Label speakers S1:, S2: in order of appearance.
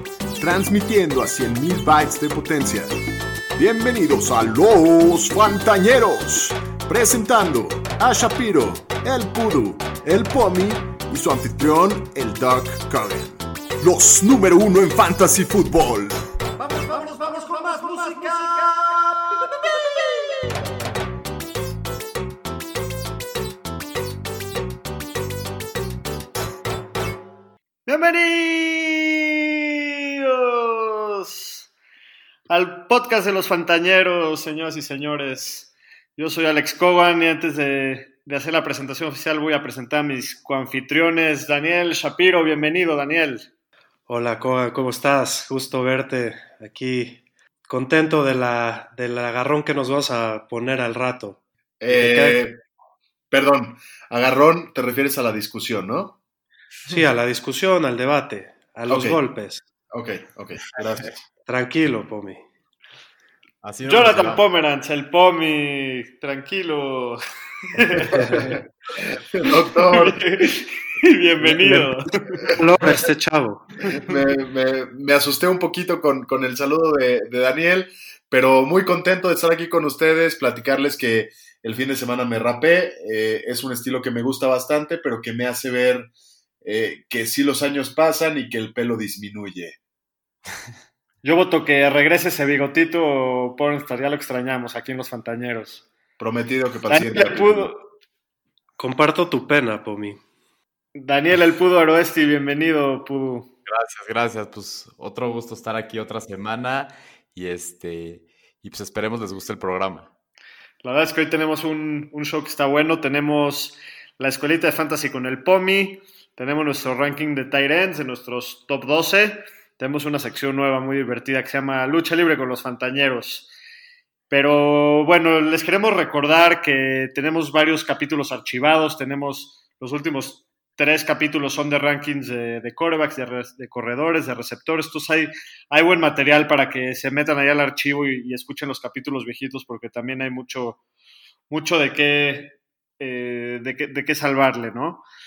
S1: transmitiendo a 100.000 bytes de potencia. Bienvenidos a Los Fantañeros, presentando a Shapiro, el Pudu, el Pomi y su anfitrión, el Doug Curran. Los número uno en Fantasy Football.
S2: Al podcast de los Fantañeros, señoras y señores. Yo soy Alex Cogan y antes de, de hacer la presentación oficial voy a presentar a mis coanfitriones. Daniel Shapiro, bienvenido, Daniel.
S3: Hola, Cogan, ¿cómo estás? Gusto verte aquí. Contento de la, del agarrón que nos vas a poner al rato.
S4: Eh, perdón, agarrón te refieres a la discusión, ¿no?
S3: Sí, a la discusión, al debate, a los golpes.
S4: Ok, ok, gracias.
S3: Tranquilo, Pomi.
S5: Así no
S2: Jonathan. Pomeranz, el Pomi, tranquilo.
S4: Doctor,
S2: Bienvenido.
S3: Logra este chavo.
S4: me, me- me asusté un poquito con, con el saludo de, de Daniel, pero muy contento de estar aquí con ustedes, platicarles que el fin de semana me rapé. eh, es un estilo que me gusta bastante, pero que me hace ver eh, que sí los años pasan y que el pelo disminuye.
S2: Yo voto que regrese ese bigotito, Pornstar, ya lo extrañamos aquí en Los Fantañeros.
S4: Prometido que siguiente
S2: pudo,
S3: Comparto tu pena, Pomi.
S2: Daniel, el Pudo Aroesti, bienvenido, Pudu.
S5: Gracias, gracias. Pues otro gusto estar aquí otra semana y este y pues esperemos les guste el programa.
S2: La verdad es que hoy tenemos un, un show que está bueno. Tenemos la escuelita de fantasy con el Pomi. Tenemos nuestro ranking de tight ends, de nuestros top 12. Tenemos una sección nueva muy divertida que se llama Lucha Libre con los Fantañeros. Pero bueno, les queremos recordar que tenemos varios capítulos archivados. Tenemos los últimos tres capítulos son de rankings de, quarterbacks, de, re- de corredores, de receptores. Entonces hay, hay buen material para que se metan allá al archivo y, y escuchen los capítulos viejitos porque también hay mucho, mucho de qué, eh, de qué, de qué salvarle, ¿no?